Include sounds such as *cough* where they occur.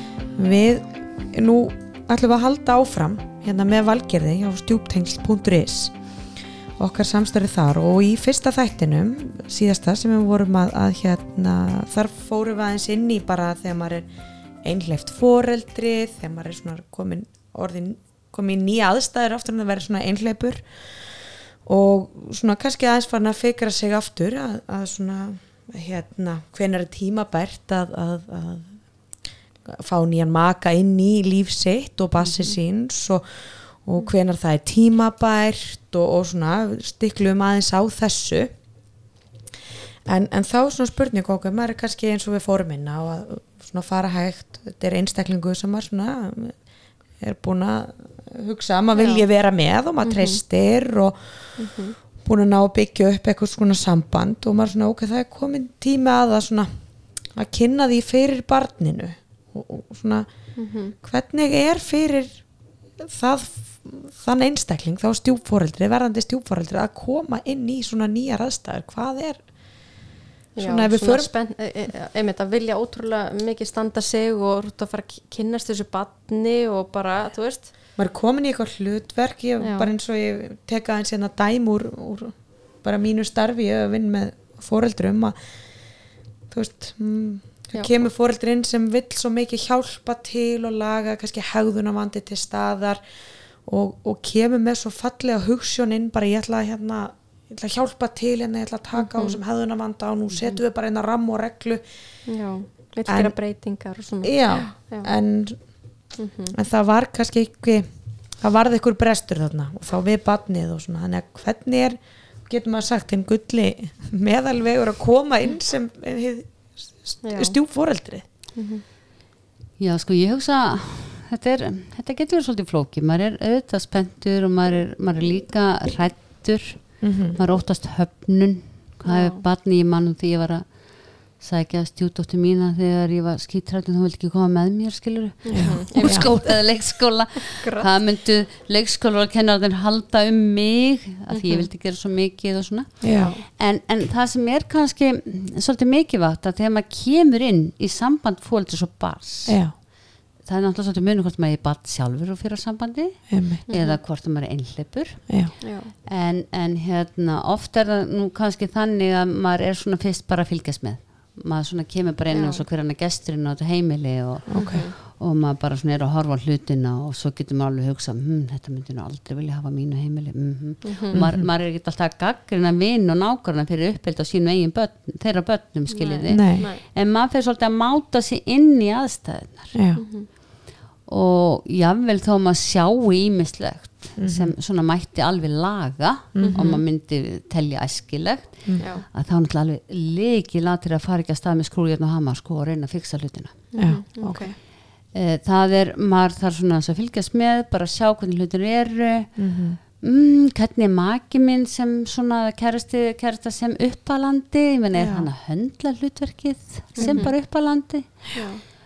Við nú ætlum að halda áfram hérna með valgerði á stjúptengsl.is okkar samstærið þar og í fyrsta þættinum síðasta sem við vorum að, að hérna þar fórum við aðeins inn í bara þegar maður er einhleift foreldri þegar maður er svona komin orðin komin í aðstæður aftur en það verður svona einhleipur og svona kannski aðeins farin að fikra sig aftur að, að svona hérna hvenar er tímabært að, að, að fá nýjan maka inn í líf sitt og bassi síns og, og hvenar það er tímabært og, og svona stiklum aðeins á þessu. En, en þá svona spurning okkur, maður er kannski eins og við fórum inn á að svona fara hægt. Þetta er einstaklingu sem maður svona er búin að hugsa að maður vilji vera með og maður treystir og búin að ná að byggja upp eitthvað svona samband og maður svona ok, það er komin tími að það svona að kynna því fyrir barninu. Og, og svona hvernig er fyrir það þann einstakling, þá stjúpforeldri verðandi stjúpforeldri að koma inn í svona nýjar aðstæður, hvað er svona við förum spenn, e, e, einmitt að vilja ótrúlega mikið standa sig og rútt að fara að kynnast þessu batni og bara, þú veist maður er komin í eitthvað hlutverk ég, Já. bara eins og ég teka eins hérna dæm úr, úr bara mínu starfi að vinna með foreldrum að þú veist mm, Já. kemur foreldrin sem vill svo mikið hjálpa til og laga kannski hegðunavandi til staðar og, og kemur með svo fallega hugssjón inn bara ég ætla að hérna ég ætla að hjálpa til hérna, ég ætla að taka á þessum hegðunavanda og nú setjum við bara eina ramm og reglu. Já, vil En- gera breytingar og svona. Já, Já. En, en það var kannski ekki það varði ykkur brestur þarna og þá við badnið og svona. Þannig að hvernig er, getur maður sagt hinn gulli meðalvegur að koma inn sem Já. stjúfóreldri Já, sko, ég hugsa þetta, er, þetta getur verið svolítið flóki maður er auðvitað spenntur og maður er, maður er líka hrættur maður er óttast höfnun. Hvað er barni í mann því ég var að sækja stjúdóttu mína þegar ég var skítrættin þá vildi ekki koma með mér skilur *laughs* úr skóla eða leikskóla. Það myndu leikskóla og kennarinn halda um mig að því ég vildi gera svo mikið og svona. En, en það sem er kannski svolítið mikilvægt að þegar maður kemur inn í samband fóldris og bars já, það er náttúrulega svolítið muni hvort maður er bad sjálfur og fyrir sambandi einmitt, eða hvort maður er einhleipur já, já, en, en hérna oft er það nú kannski þannig að maður er svona fyrst bara að fylgjast með. Maður svona kemur bara inn og svo hver hann er gesturinn á þetta heimili og, ok. og maður bara svona er að horfa á hlutina og svo getur maður alveg hugsa hm, þetta myndi nú aldrei vilja hafa mínu heimili. Mm og maður, maður er ekki alltaf að gaggrina vinn og nákvæmna fyrir uppeld á sínu eigin börn, þeirra börnum skiljiði. En maður fyrir svolítið að máta sig inn í aðstæðunar og jável þó maður sjáu ímislegt sem svona mætti alveg laga og maður myndi telja æskilegt já, að þá er náttúrulega alveg leiki latir að fara ekki að stað með skrújörn og hamar sko og reyna að fixa hlutina. Já, ok. e, það er, maður þarf svona að fylgjast með bara að sjá hvernig hlutin eru. Mhm. mm, hvernig er maki minn sem svona kærasti, kærasta sem uppalandi? Ég menn er hann að höndla hlutverkið sem bara uppalandi? Já,